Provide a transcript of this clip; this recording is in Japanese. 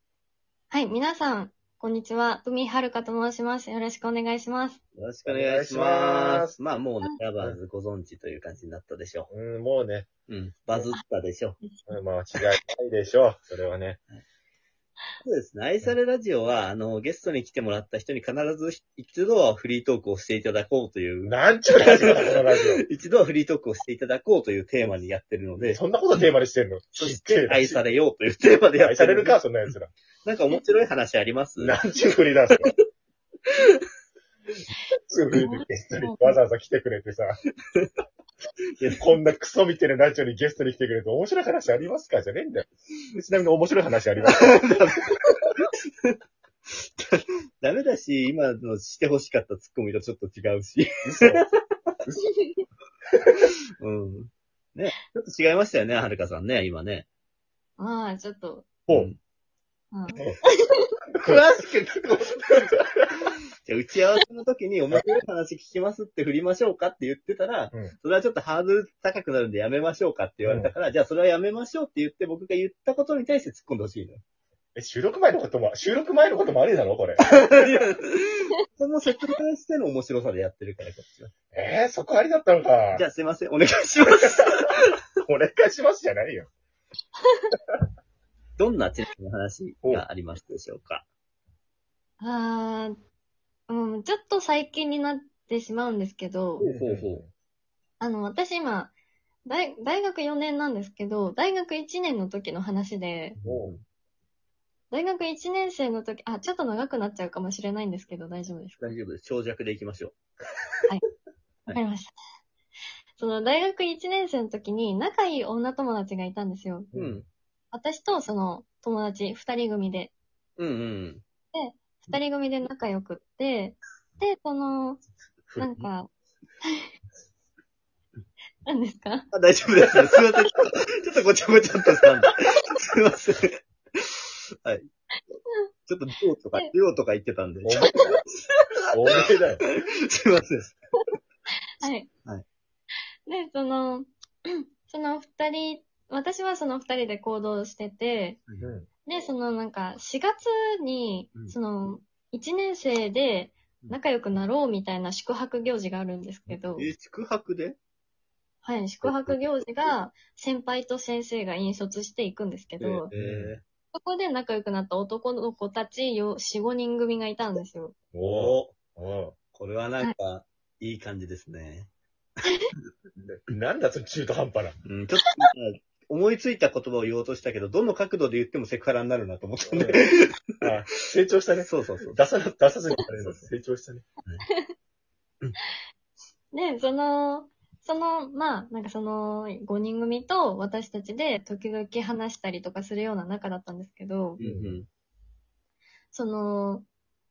はい、皆さん、こんにちは。海はるかと申します。よろしくお願いします。よろしくお願いします。お願いしまますあ、もうね、ラバーズご存知という感じになったでしょうん、もうね、う。うん、バズったでしょう。うんまあ間違いないでしょう。それはね。そうですね、愛されラジオは、あの、ゲストに来てもらった人に必ず一度はフリートークをしていただこうという、なんちゅうラジオだ、このラジ 一度はフリートークをしていただこうというテーマにやってるのオ。で、そんなことテーマにしてんのそし知ってる愛されようというテーマでやってる。愛されるか、そんな奴ら。なんか面白い話ありますなんちゅうフリーダ ンスだ。すぐゲストにわざわざ来てくれてさ いや。こんなクソみたいなラジオにゲストに来てくれて面白い話ありますかじゃねえんだよ。ちなみに面白い話ありますかダメだし、今のして欲しかったツッコミとちょっと違うし。嘘うん。ね。ちょっと違いましたよね、はるかさんね、今ね。まあ、ちょっと、ほううんうん詳しく聞こう。 じゃあ打ち合わせの時に面白い話聞きますって振りましょうかって言ってたら、うんそれはちょっとハードル高くなるんでやめましょうかって言われたから、じゃあそれはやめましょうって言って僕が言ったことに対して突っ込んでほし いの。え、収録前のことも、収録前のこともありだろこれ。その説明しての面白さでやってるから、こっちは。えー、そこありだったのか。じゃあすいません、お願いし ます。お願いしますじゃないよ。どんなチェックの話がありましたでしょうかあーうん、ちょっと最近になってしまうんですけど、ほうほうほう。あの、私今、大大学4年なんですけど、大学1年の時の話で、おう大学1年生の時、あ、ちょっと長くなっちゃうかもしれないんですけど、大丈夫です大丈夫です。長尺でいきましょわかりました。その、大学1年生の時に仲いい女友達がいたんですよ。う。うん。私とその友達2人組で。うんうん。二人組で仲良くって、で、その、なんか、 何ですかあ、大丈夫です。すいません。ちょっとちょっとごちゃごちゃっとしたんで。すいません。はい。ちょっと、量とか、量とか言ってたんで。お前だよ。 お前だよ。すいません。はい。はいで、その、 その二人、私はその二人で行動してて、うん。で、そのなんか、4月にう、んその、一年生でうん仲良くなろうみたいな宿泊行事があるんですけど、え、宿泊ではい、宿泊行事が先輩と先生が引率していくんですけど、えーそこで仲良くなった男の子たちよ4、5人組がいたんですよ。おおーーおこれはなんか、いい感じですね。ーなんだその中途半端な。うん、ちょっと、思いついた言葉を言おうとしたけど、どの角度で言ってもセクハラになるなと思ったんで。あ成長したね。 そうそうそう。出さな、出さずにあれだ成長したね。で、その、その、まあ、なんかその、5人組と私たちで時々話したりとかするような仲だったんですけどう、んその、